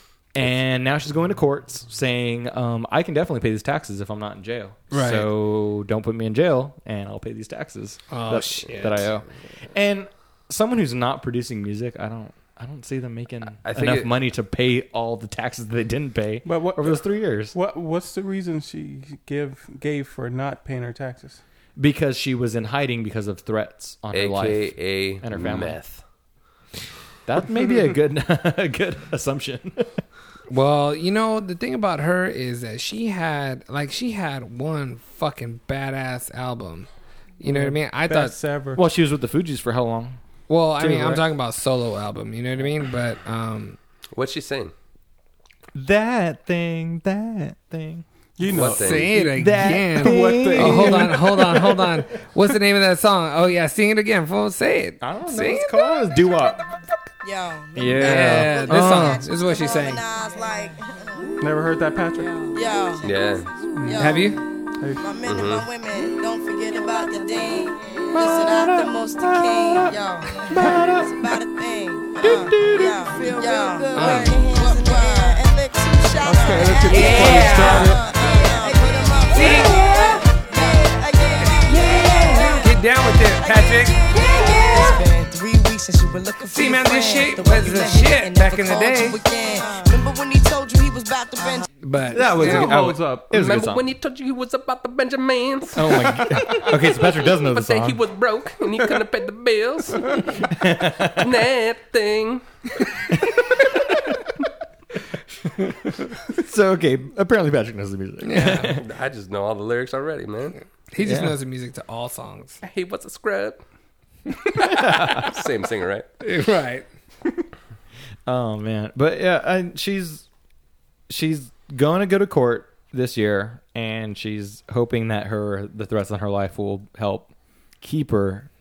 And now she's going to courts saying, um, I can definitely pay these taxes if I'm not in jail. Right. So don't put me in jail and I'll pay these taxes Oh, that, shit. that I owe. And someone who's not producing music, I don't I don't see them making I think enough it- money to pay all the taxes that they didn't pay But what- over those three years. What What's the reason she give gave for not paying her taxes? Because she was in hiding because of threats on her life. AKA and her family. meth. That may be a good a good assumption. Well, you know, the thing about her is that she had like she had one fucking badass album. You know what I mean? I thought Best ever. well, she was with the Fugees for how long? well, I too, mean, I'm right? talking about solo album, you know what I mean? But um What's she saying? That thing, that thing. you know, What thing? say it again. Oh, hold on, hold on, hold on. What's the name of that song? Oh yeah, sing it again. Fool, say it. I don't know. Sing it's it. called it's doo-wop. Yo. Yeah. Yeah, this Oh. song. This is what she's saying. Harmonized, Like, Never heard that, Patrick. yo, Yeah. yo. Have you? My men and Mm-hmm. my women, don't forget about the dean. Listen, I'm the most the king, yo. It's about a thing. Uh, yo, feel real good. Put your hands in the air and lick some shots. Okay, let's get this party Yeah. started. Uh, uh, and put 'em up. Yeah, yeah, yeah, yeah. Get down with it, Patrick. It's been three weeks since you were looking for See, your man, this friend. shit The one was you the met and shit never back in the called day. you again. Remember when he told you he was about to bend But That was a still, good- Holds up. It was a good song. he told you he was about the Benjamins? uh, oh my god. Okay, so Patrick does know the song. broke and he couldn't pay the bills. that thing. so okay, apparently Patrick knows the music. yeah, I just know all the lyrics already, man. he just Yeah. knows the music to all songs. He was a scrub. Same singer, right? right. Oh man, but yeah, I, she's she's going to go to court this year, and she's hoping that her the threats on her life will help keep her